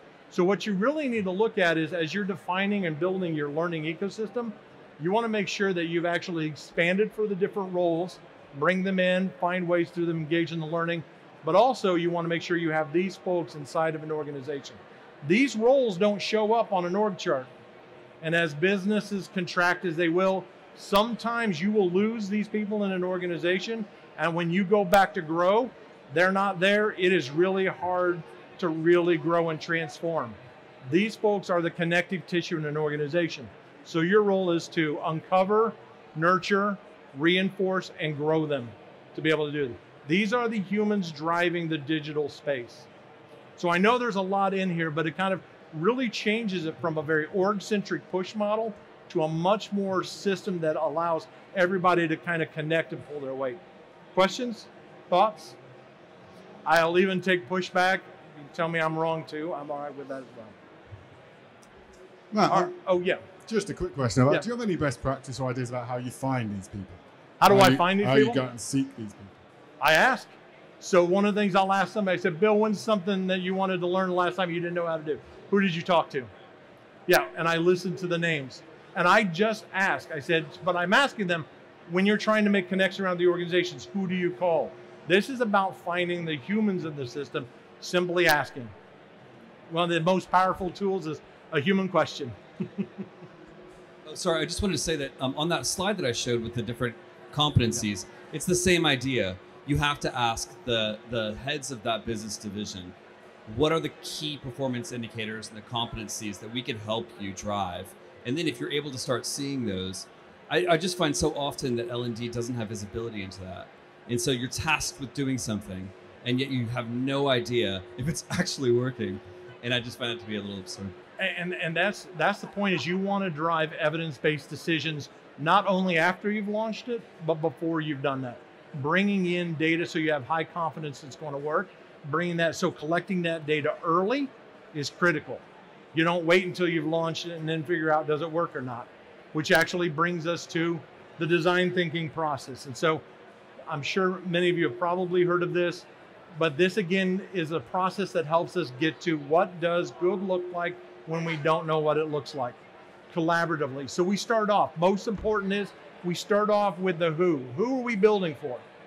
So, what you really need to look at is as you're defining and building your learning ecosystem, you want to make sure that you've actually expanded for the different roles, bring them in, find ways to them engage in the learning, but also you want to make sure you have these folks inside of an organization. These roles don't show up on an org chart. And as businesses contract as they will, sometimes you will lose these people in an organization. And when you go back to grow, they're not there. It is really hard to really grow and transform. These folks are the connective tissue in an organization. So your role is to uncover, nurture, reinforce, and grow them to be able to do it. These are the humans driving the digital space. So I know there's a lot in here, but it kind of really changes it from a very org centric push model to a much more system that allows everybody to kind of connect and pull their weight. Questions? Thoughts? I'll even take pushback. You tell me I'm wrong too. I'm all right with that as well. Right. Oh, yeah. Just a quick question. About, Yeah. Do you have any best practice or ideas about how you find these people? How do I you- find these people? how people? you go and seek these people? I ask. So one of the things I'll ask somebody, I said, Bill, when's something that you wanted to learn the last time you didn't know how to do? Who did you talk to? Yeah, and I listened to the names. And I just ask. I said, but I'm asking them, when you're trying to make connections around the organizations, who do you call? This is about finding the humans in the system, simply asking. One of the most powerful tools is a human question. Oh, sorry, I just wanted to say that um, on that slide that I showed with the different competencies, it's the same idea. You have to ask the the heads of that business division, what are the key performance indicators and the competencies that we can help you drive, and then if you're able to start seeing those, I, I just find so often that L and D doesn't have visibility into that, and so you're tasked with doing something, and yet you have no idea if it's actually working, and I just find it to be a little absurd. And and that's that's the point is you want to drive evidence-based decisions not only after you've launched it but before you've done that. Bringing in data so you have high confidence it's going to work bringing that so collecting that data early is critical. You don't wait until you've launched it and then figure out does it work or not which actually brings us to the design thinking process. And so i'm sure many of you have probably heard of this but this again is a process that helps us get to what does good look like when we don't know what it looks like collaboratively. So we start off, most important is we start off with the who. Who are we building for?